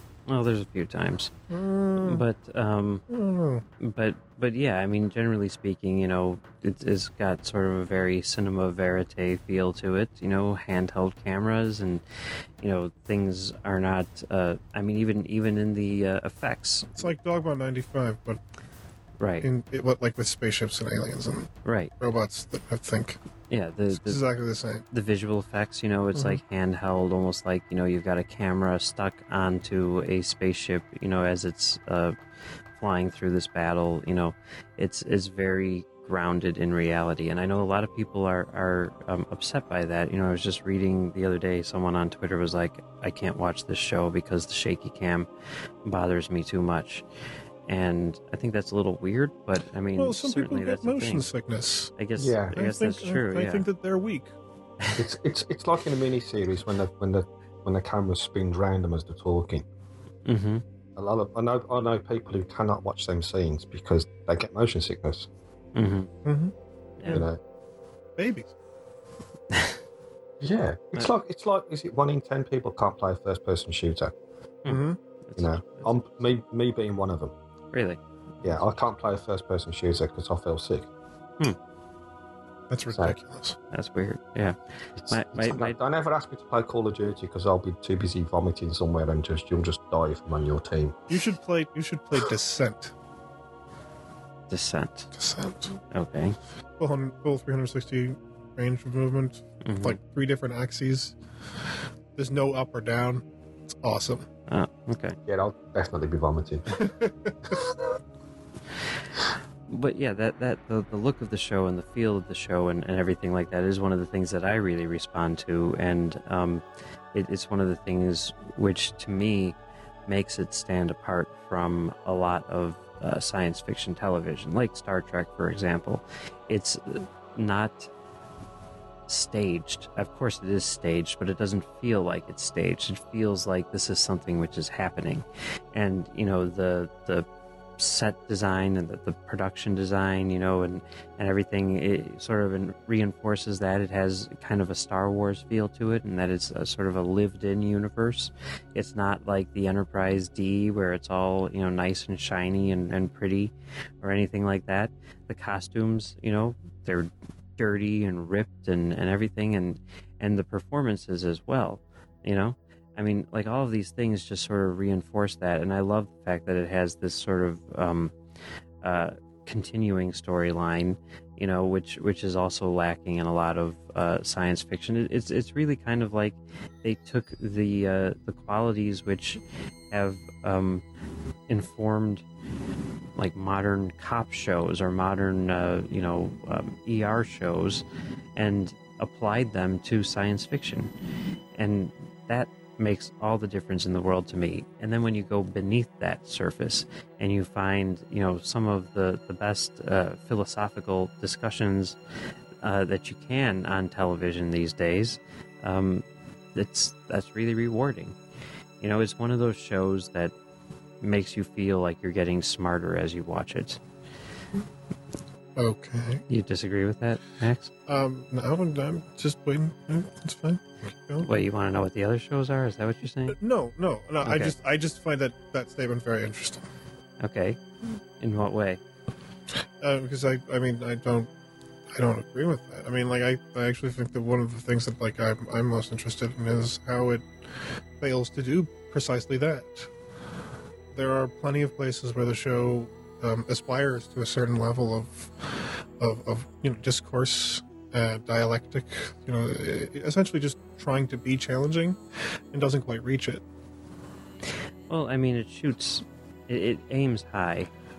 well, there's a few times, Mm, but um, I don't know. but but yeah, I mean, generally speaking, you know, it, it's got sort of a very cinema verite feel to it. You know, handheld cameras and you know things are not. Uh, I mean, even even in the uh, effects, It's like Dogma 95, but right, in it, what, like with spaceships and aliens and right, robots that I think. yeah, the, It's the exactly the same. the visual effects, you know, it's Mhm. like handheld, almost like you know you've got a camera stuck onto a spaceship, you know, as it's uh, flying through this battle. You know, it's is very grounded in reality, and I know a lot of people are are um, upset by that. You know, I was just reading the other day, someone on Twitter was like, "I can't watch this show because the shaky cam bothers me too much." And I think that's a little weird, but I mean, well, some people certainly get that's a motion thing. sickness. I guess, Yeah. I guess think, that's true. I, yeah. think that they're weak. It's it's it's like in a mini series when the when the when the camera spins round them as they're talking. mm-hmm. A lot of I know I know people who cannot watch them scenes because they get motion sickness. Mm-hmm. Mm-hmm. You know. Babies. Yeah. It's like it's like is it one in ten people can't play a first person shooter? Hmm. Mm-hmm. You know. I'm me me being one of them. really. Yeah, I can't play a first person shooter because I feel sick. That's Sorry. ridiculous. That's weird. Yeah. It's, My- it's my- like, my- don't ever ask me to play Call of Duty because I'll be too busy vomiting somewhere and just you'll just die if I'm on your team. You should play. You should play Descent. Descent. Descent. Okay. Full, hun- full 360 range of movement, Mhm. like three different axes. There's no up or down. It's awesome. Oh, okay. Yeah, I'll definitely be vomiting. But yeah, that that the, the look of the show and the feel of the show and, and everything like that is one of the things that I really respond to, and um, it, it's one of the things which to me makes it stand apart from a lot of uh, science fiction television, like Star Trek, for example. It's not staged. Of course, it is staged, but it doesn't feel like it's staged. It feels like this is something which is happening, and you know the the set design and the, the production design, you know, and and everything it sort of en- reinforces that it has kind of a Star Wars feel to it, and that it's a, sort of a lived-in universe. It's not like the Enterprise D, where it's all you know nice and shiny and, and pretty, or anything like that. The costumes, you know, they're dirty and ripped and and everything, and and the performances as well, you know. I mean, like all of these things just sort of reinforce that, and I love the fact that it has this sort of um, uh, continuing storyline, you know, which which is also lacking in a lot of uh, science fiction. It, it's it's really kind of like they took the uh, the qualities which have um, informed like modern cop shows or modern uh, you know um, ER shows, and applied them to science fiction, and that makes all the difference in the world to me. And then when you go beneath that surface and you find, you know, some of the the best uh, philosophical discussions uh, that you can on television these days, um, it's that's really rewarding. You know, it's one of those shows that makes you feel like you're getting smarter as you watch it. Okay. You disagree with that, Max? Um, no, I'm, I'm just waiting. No, It's fine. Keep going. What you want to know what the other shows are? Is that what you're saying? No, no, no. I Okay. just, I just find that that statement very interesting. Okay. In what way? Uh, because I, I mean, I don't, I don't agree with that. I mean, like, I, I actually think that one of the things that, like, I'm, I'm most interested in is how it fails to do precisely that. There are plenty of places where the show um, aspires to a certain level of, of, of you know, discourse, uh, dialectic, you know, e- essentially just trying to be challenging, and doesn't quite reach it. Well, I mean, it shoots, it, it aims high.